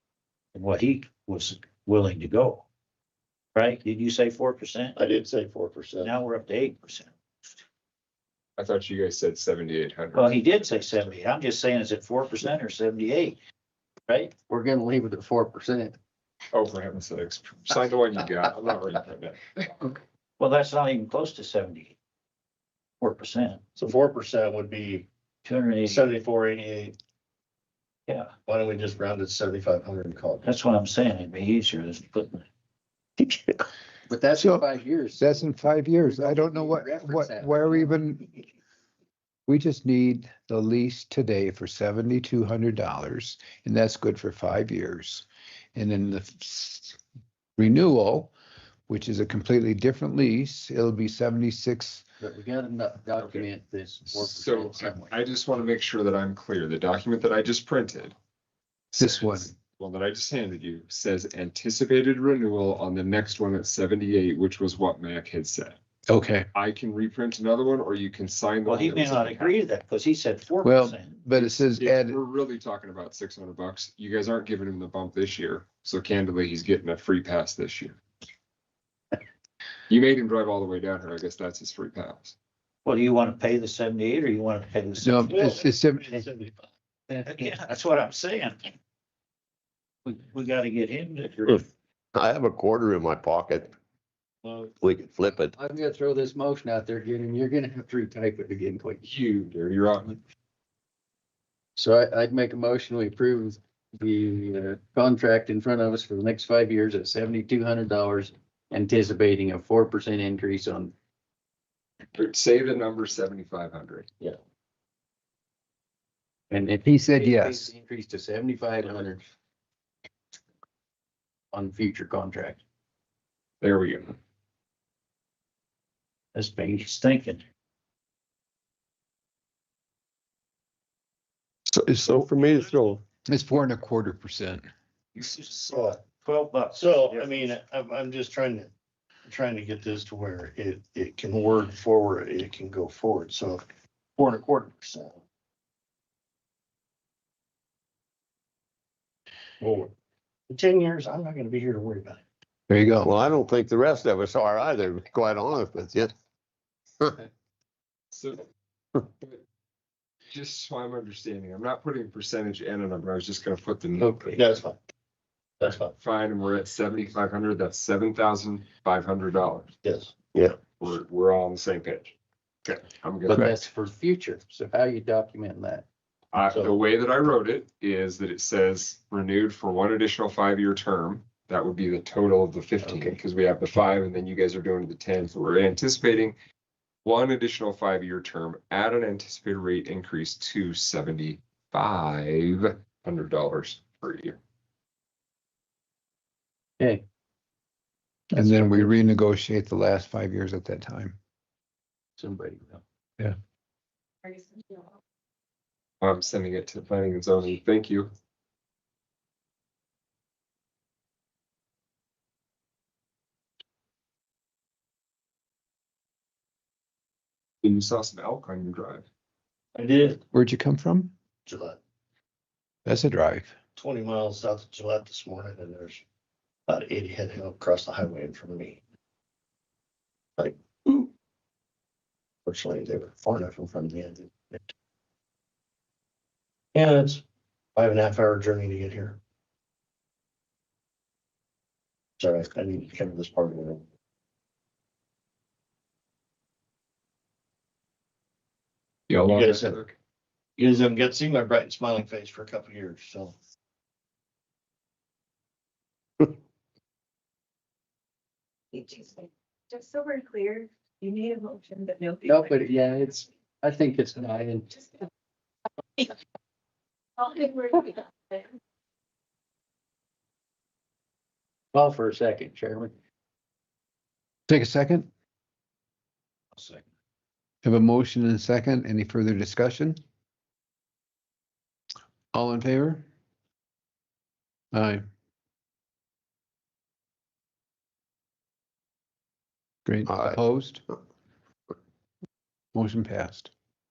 And what he was willing to go. Right? Did you say four percent? I did say four percent. Now we're up to eight percent. I thought you guys said seventy-eight Well, hundred. he did say seventy. I'm just saying, is it four percent or seventy-eight? Right? We're gonna leave it at four percent. Oh, for heaven's sakes, sign the one you got. I'm not reading it. Well, that's not even close to seventy. Four percent, So four percent would be two hundred and eighty, seventy-four, eighty-eight. yeah, Why don't we just round it to seventy-five hundred and call it? that's what I'm saying. It'd be easier than putting. But that's So, in five years. That's in five years. I don't know what, Reference what, that. where we even, we just need the lease today for seventy-two hundred dollars, and that's good for five years. And then the s- renewal, which is a completely different lease, it'll be seventy-six. But we gotta no- document this four So uh, percent somewhere. I just want to make sure that I'm clear. The document that I just printed. This says- one. Well, that I just handed you says anticipated renewal on the next one at seventy-eight, which was what Mac had said. Okay. I can reprint another one or you can sign. the Well, one he that may was not in the agree to that because he said four Well, percent. but it says Yeah, add, we're really talking about six hundred bucks. You guys aren't giving him the bump this year, so candidly, he's getting a free pass this year. You made him drive all the way down here. I guess that's his free pass. Well, do you want to pay the seventy-eight or you want to pay the? no, 68? it's, it's, sim- Yeah, that's what I'm saying. We, we gotta get him to, Mm. I have a quarter in my pocket. We could flip it. I'm gonna throw this motion out there again, and you're gonna have to retype it again quick. You, dear, you're out. So I, I'd make a motion, we approve the uh, contract in front of us for the next five years at seventy-two hundred dollars, anticipating a four percent increase on, Say the number seventy-five hundred. and if. He said yes. Increase to seventy-five hundred on future contract. There we go. that's big, he's thinking. So for me to throw, it's four and a quarter percent. Twelve bucks. uh, So, I mean, I'm, I'm just trying to, trying to get this to where it, it can work forward, it can go forward, so four and a quarter percent. Well, in ten years, I'm not gonna be here to worry about it. There you go. well, I don't think the rest of us are either, to be quite honest with you. So. but Just so I'm understanding, I'm not putting a percentage and a number. I was just gonna put the. number. Okay. That's fine. That's fine, Fine, and we're at seventy-five hundred. That's seven thousand five hundred dollars. yes. We're, we're all on the same page. Okay, I'm good. But that's for future, so how you document that? Uh, So- the way that I wrote it is that it says renewed for one additional five-year term. That would be the total of the fifteen, Okay. because we have the five and then you guys are doing the ten, so we're anticipating one additional five-year term at an anticipated rate increase to seventy-five hundred dollars per year. Okay, And then we renegotiate the last five years at that time. somebody will. I'm sending it to planning and zoning. Thank you. You saw some elk on your drive. I did. Where'd you come from? Gillette, That's a drive. twenty miles south of Gillette this morning, and there's about eighty heading across the highway in front of me. Like, ooh. Fortunately, they were far enough in front of me. I didn't hit. Yeah, it's five and a half hour journey to get here. Sorry, I need to cover this part of it. Yeah, along guys that have- elk. You guys haven't got to see my bright and smiling face for a couple of years, so. Just so we're clear, you need a motion, but no. No, but yeah, it's, I think it's nine. Just- I'll think we're- Call for a second, Chairman. Take a second. I'll second. Have a motion and a second. Any further discussion? All in favor? Aye. Great. Aye. Opposed? Motion passed.